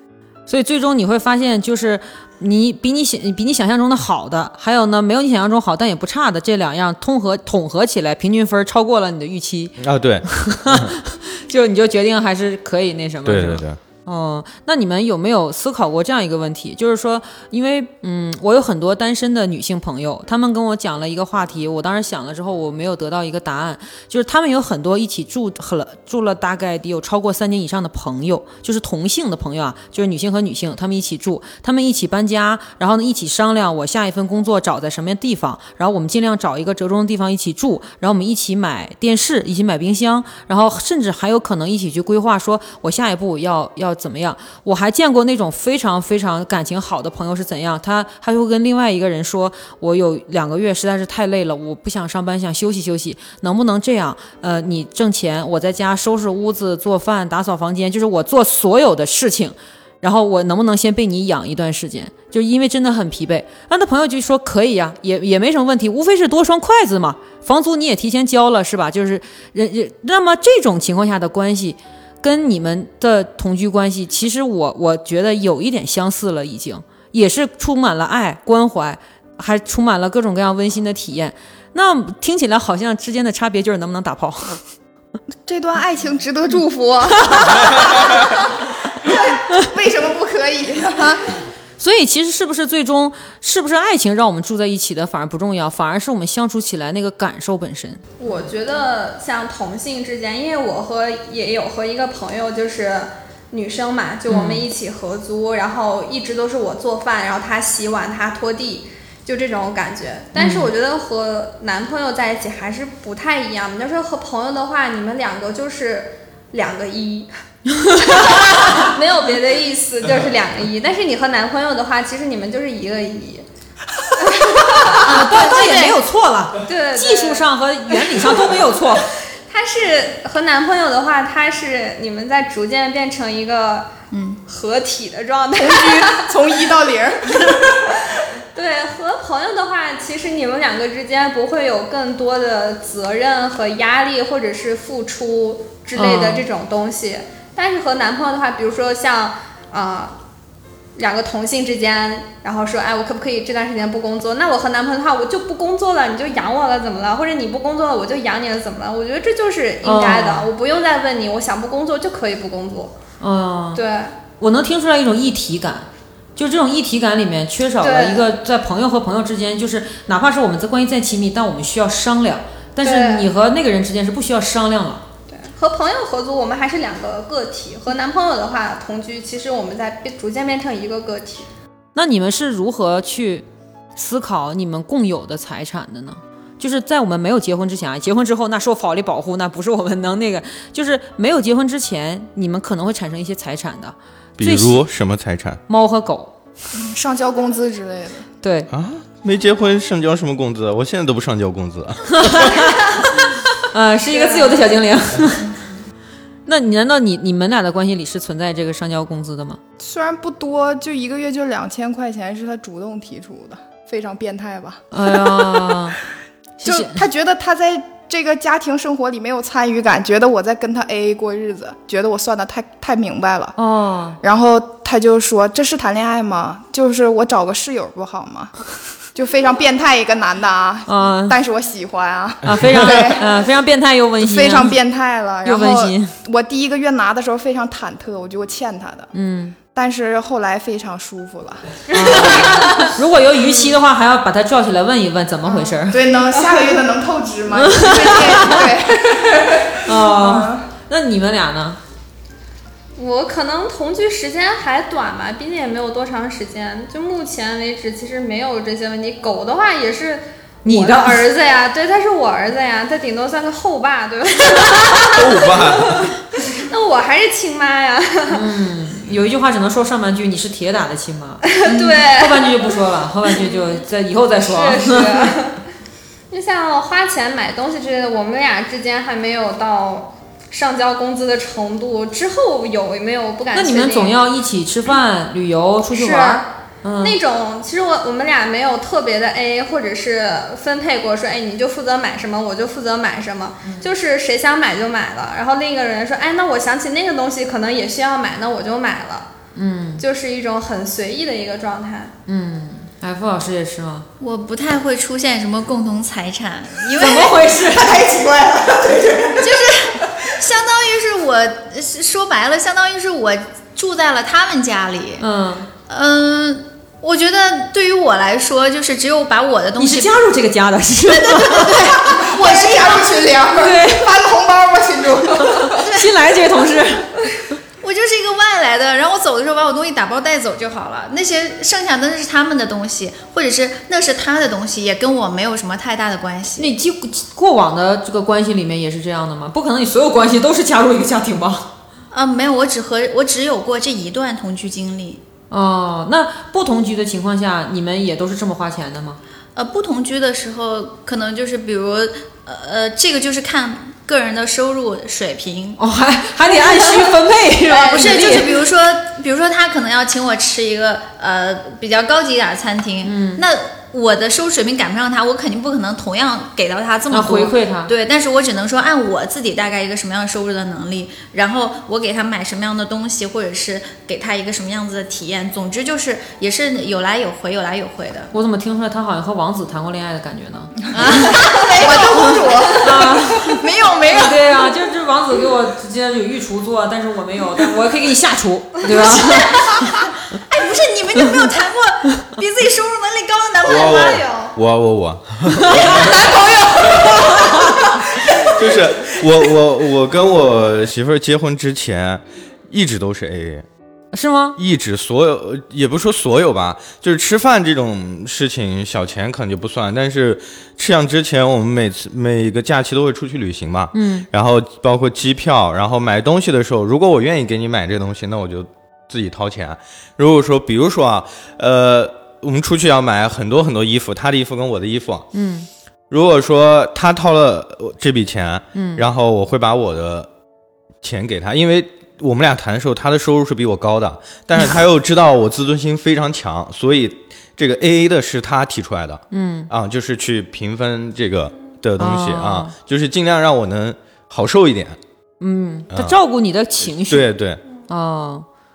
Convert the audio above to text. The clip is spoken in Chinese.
所以最终你会发现，就是你比你想比你想象中的好的，还有呢没有你想象中好但也不差的这两样，通合统合起来，平均分超过了你的预期，啊，对，就你就决定还是可以那什么，对是吧对对。哦，那你们有没有思考过这样一个问题？就是说，因为嗯，我有很多单身的女性朋友，她们跟我讲了一个话题，我当时想了之后，我没有得到一个答案，就是她们有很多一起住了住了大概得有超过三年以上的朋友，就是同性的朋友啊，就是女性和女性，她们一起住，她们一起搬家，然后呢一起商量我下一份工作找在什么地方，然后我们尽量找一个折中的地方一起住，然后我们一起买电视，一起买冰箱，然后甚至还有可能一起去规划，说我下一步要要怎么样。我还见过那种非常非常感情好的朋友是怎样，他他会跟另外一个人说，我有两个月实在是太累了，我不想上班，想休息休息，能不能这样？呃，你挣钱，我在家收拾屋子、做饭、打扫房间，就是我做所有的事情。然后我能不能先被你养一段时间？就因为真的很疲惫。啊那他朋友就说可以呀、也也没什么问题，无非是多双筷子嘛，房租你也提前交了是吧？就是人人，那么这种情况下的关系，跟你们的同居关系，其实我我觉得有一点相似了，已经也是充满了爱、关怀，还充满了各种各样温馨的体验。那听起来好像之间的差别就是能不能打炮。嗯这段爱情值得祝福， 为什么不可 以？所以其实是不是最终是不是爱情让我们住在一起的反而不重要，反而是我们相处起来那个感受本身。我觉得像同性之间，因为我和也有和一个朋友就是女生嘛，就我们一起合租，然后一直都是我做饭，然后她洗碗，她拖地，就这种感觉。嗯但是我觉得和男朋友在一起还是不太一样，就 是和朋友的话，你们两个就是两个一，没有别别的意思，就是两个一。但是你和男朋友的话，其实你们就是一个一。啊，但但也没有错了，对对技术上和原理上都没有 错。他是和男朋友的话，他是你们在逐渐变成一个嗯合体的状态。从一到零，对，和朋友的话，其实你们两个之间不会有更多的责任和压力，或者是付出之类的嗯这种东西。但是和男朋友的话，比如说像啊、呃两个同性之间，然后说，哎，我可不可以这段时间不工作？那我和男朋友的话，我就不工作了，你就养我了，怎么了？或者你不工作了，我就养你了，怎么了？我觉得这就是应该的，哦我不用再问你，我想不工作就可以不工作。嗯，对，我能听出来一种一体感，就这种一体感里面缺少了对一个在朋友和朋友之间，就是哪怕是我们在关系再亲密，但我们需要商量，但是对你和那个人之间是不需要商量了。和朋友合租，我们还是两个个体；和男朋友的话，同居，其实我们在变逐渐变成一个个体。那你们是如何去思考你们共有的财产的呢？就是在我们没有结婚之前啊，结婚之后那受法律保护，那不是我们能那个。就是没有结婚之前，你们可能会产生一些财产的，比如什么财产猫和狗。上交工资之类的。 对，啊？没结婚上交什么工资？啊我现在都不上交工资。啊呃，是一个自由的小精灵。 那你难道你你们俩的关系里是存在这个上交工资的吗？虽然不多，就一个月就两千块钱，是他主动提出的，非常变态吧？哎 呀，就就他觉得他在这个家庭生活里没有参与感，觉得我在跟他 AA 过日子，觉得我算的太太明白了。哦，然后他就说：“这是谈恋爱吗？就是我找个室友不好吗？”就非常变态一个男的啊， 啊但是我喜欢啊，啊，非常对呃非常变态又温馨啊，非常变态了。又然后温馨我第一个月拿的时候非常忐忑，我觉得我欠他的，嗯，但是后来非常舒服了。如果有逾期的话，还要把他叫起来问一问怎么回事儿。对，能下个月的能透 支吗？对， 嗯哦，嗯那你们俩呢？我可能同居时间还短吧，毕竟也没有多长时间。就目前为止，其实没有这些问题。狗的话也是你我的的儿子呀，对，他是我儿子呀，他顶多算个后爸，对吧？ 欧巴，那我还是亲妈呀，有一句话只能说上半句，你是铁打的亲 妈，嗯后对，半句就不说了，后半句就在以后再说啊。 是是。 就像花钱买东西之类的，我们俩之间还没有到上交工资的程度。之后有没有不敢那确你定？们总要一起吃饭、旅游、出去玩儿。嗯那种，其实我我们俩没有特别的 A，或者是分配过说，哎，你就负责买什么，我就负责买什么，嗯就是谁想买就买了。然后另一个人说，哎，那我想起那个东西可能也需要买，那我就买了。嗯，就是一种很随意的一个状态。 哎，付老师也是吗？我不太会出现什么共同财产，因为怎么回 事？太奇怪了。相当于是我是说白了，相当于是我住在了他们家里。嗯，嗯，我觉得对于我来说，就是只有把我的东你是西，加入这个家的，是吗？ 我是加入群聊，对发个红包吧，群主。 新来这位同事，我就是一个外来的，然后我走的时候把我东西打包带走就好了。那些剩下的那是他们的东西，或者是 那是他的东西，也跟我没有什么太大的关系。你既过往的这个关系里面也是这样的吗？不可能，你所有关系都是加入一个家庭吧？啊，没有，我只和我只有过这一段同居经历。哦，那不同居的情况下，你们也都是这么花 钱的吗？呃，不同居的时候，可能就是比如，呃呃，这个就是看个人的收入水平。哦，还还得按需 分配是吧？不是，比就例是比如说，比如说他可能要请我吃一个呃比较高级一点的餐厅，嗯，那我的收入水平赶不上他，我肯定不可能同样给到他这么啊多、回馈他对，但是我只能说按我自己大概一个什么样的收入的能力，然后我给他买什么样的东西，或者是给他一个什么样子的体验，总之就是也是有来有回，有来有回的。我怎么听出来他好像和王子谈过恋爱的感觉 呢？我当公主，啊， 没有没有，对啊，就是这王子给我直接有御厨做，但是我没有，但我可以给你下厨，对吧？ 哎，不是，你们就没有谈过比自己收入能力高的男朋哦友吗？我我我我， 男朋友，就是我我我跟我媳妇儿结婚之前，一直都是 AA。是吗？一直所有呃也不是说所有吧，就是吃饭这种事情，小钱可能就不算。但是吃上之前，我们每次每个假期都会出去旅行嘛，嗯，然后包括机票，然后买东西的时候，如果我愿意给你买这东西，那我就自己掏钱。如果说，比如说啊，呃，我们出去要买很多很多衣服，他的衣服跟我的衣服，啊嗯，如果说他掏了我这笔钱，嗯，然后我会把我的钱给他，因为我们俩谈的时候，他的收入是比我高的，但是他又知道我自尊心非常强，所以这 个 A A 的是他提出来的，嗯，啊，就是去平分这个的东西、哦啊，就是尽量让我能好受一点，嗯，他照顾你的情绪，对对，哦，